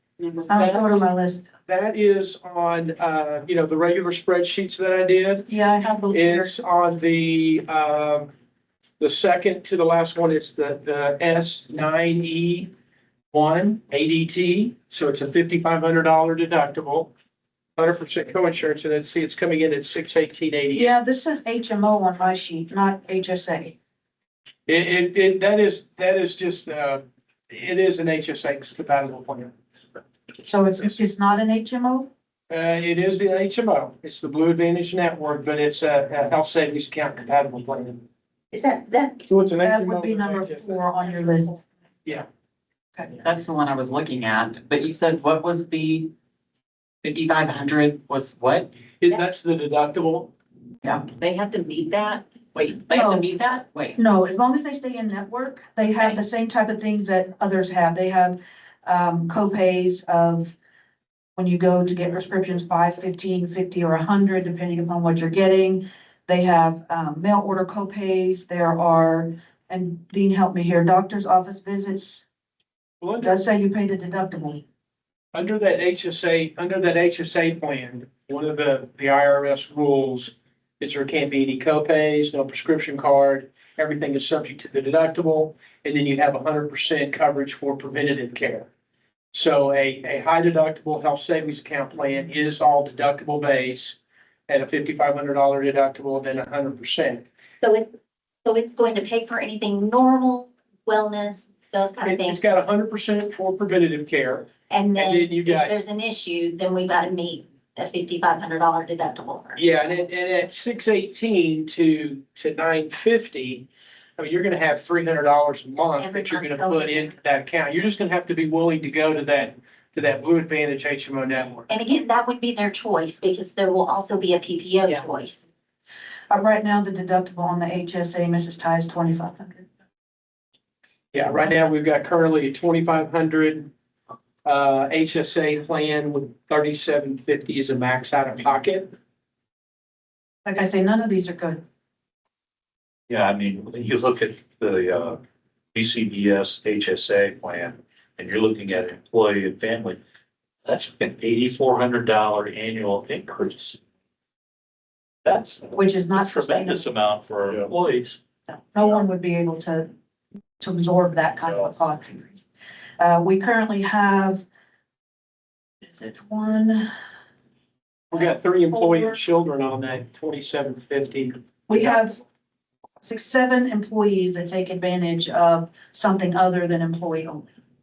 I'll Uh, go to my list. That is on, uh, you know, the regular spreadsheets that I did. Yeah, I have those here. It's on the, um, the second to the last one, it's the, the S nine E one ADT, so it's a fifty-five hundred dollar deductible, hundred percent coinsurance, and then see, it's coming in at six eighteen eighty. Yeah, this is HMO on my sheet, not HSA. It, it, it, that is, that is just, uh, it is an HSA compatible plan. So it's, it's not an HMO? Uh, it is the HMO, it's the Blue Advantage Network, but it's a, a health savings account compatible plan. Is that, that, So it's an That would be number four on your list. That's the one I was looking at, but you said what was the fifty-five hundred was what? That's the deductible. They have to meet that? Wait, they have to No. meet that? Wait. No, as long as they stay in network, they have the same type of things that others have. They have, um, co-pays of when you go to get prescriptions, five, fifteen, fifty, or a hundred, depending upon what you're getting. They have, um, mail order co-pays. There are, and Dean, help me here, doctor's office visits. Well, under- Does say you pay the deductible. Under that HSA, under that HSA plan, one of the, the IRS rules is there can't be any co-pays, no prescription card, everything is subject to the deductible, and then you have hundred percent coverage for preventative care. So a, a high deductible health savings account plan is all deductible base at a fifty-five hundred dollar deductible, then hundred percent. so it, so it's going to pay for anything normal, wellness, those kind of It- It's things? got hundred percent for preventative care, And and then then if you got there's an issue, then we gotta meet a fifty-five hundred dollar deductible. for- Yeah, and it, and at six eighteen to, to nine fifty, I mean, you're gonna have three hundred dollars a month Every that you're month gonna put going. into that account. You're just gonna have to be willing to go to that, to that Blue Advantage HMO network. And again, that would be their choice because there will also be a Yeah. PPO choice. Uh, right now, the deductible on the HSA, Mrs. Ty, is twenty-five hundred. Yeah, right now, we've got currently a twenty-five hundred uh, HSA plan with thirty-seven fifty is a max out of pocket. Like I say, none of these are good. Yeah, I mean, you look at the uh, BCBS HSA plan, and you're looking at employee and family, that's an eighty-four hundred dollar annual increase. That's a which is not tremendous sustainable. amount for our Yeah. employees. No one would be able to, to absorb that kind of a cost increase. Uh, we currently have, is it one? We've got three employee Four. children on that twenty-seven fifty. We have six, seven employees that take advantage of something other than employee only.